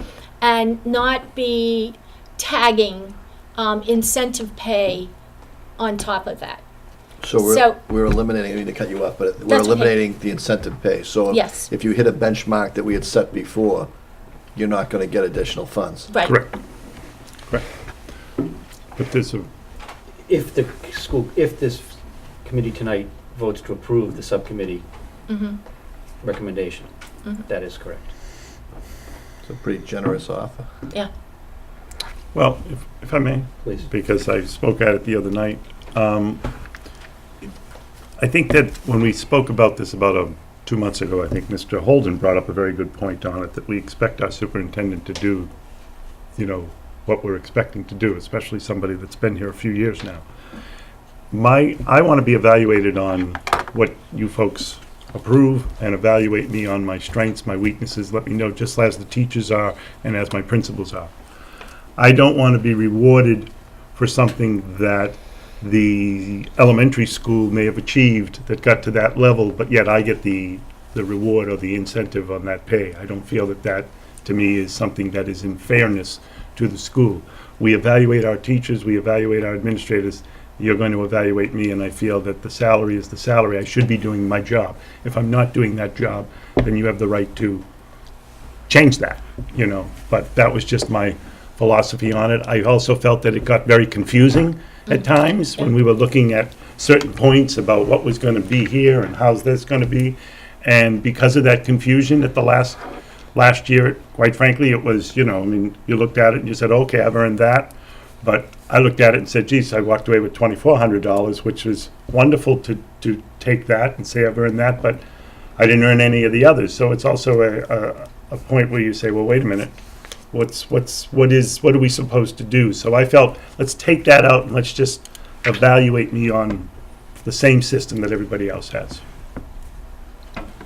and not be tagging um, incentive pay on top of that. So we're, So- we're eliminating, I mean to cut you off, but we're That's okay. eliminating the incentive pay. So Yes. if you hit a benchmark that we had set before, you're not gonna get additional funds. Right. Correct. Correct. But there's a, if the school, if this committee tonight votes to approve the subcommittee Mhm. recommendation, Mhm. that is correct. It's a pretty generous offer. well, if, if I may, Please. because I spoke at it the other night, um, I think that when we spoke about this about um two months ago, I think Mr. Holden brought up a very good point on it, that we expect our superintendent to do, you know, what we're expecting to do, especially somebody that's been here a few years now. My, I want to be evaluated on what you folks approve and evaluate me on my strengths, my weaknesses, let me know just as the teachers are and as my principals are. I don't want to be rewarded for something that the elementary school may have achieved that got to that level, but yet I get the, the reward or the incentive on that pay. I don't feel that that, to me, is something that is in fairness to the school. We evaluate our teachers, we evaluate our administrators. You're going to evaluate me, and I feel that the salary is the salary. I should be doing my job. If I'm not doing that job, then you have the right to change that, you know, but that was just my philosophy on it. I also felt that it got very confusing at times when we were looking at certain points about what was gonna be here and how's this gonna be. And because of that confusion at the last, last year, quite frankly, it was, you know, I mean, you looked at it and you said, okay, I've earned that. But I looked at it and said, geez, I walked away with twenty-four hundred dollars, which was wonderful to, to take that and say I've earned that, but I didn't earn any of the others. So it's also a, a, a point where you say, well, wait a minute, what's, what's, what is, what are we supposed to do? So I felt, let's take that out and let's just evaluate me on the same system that everybody else has.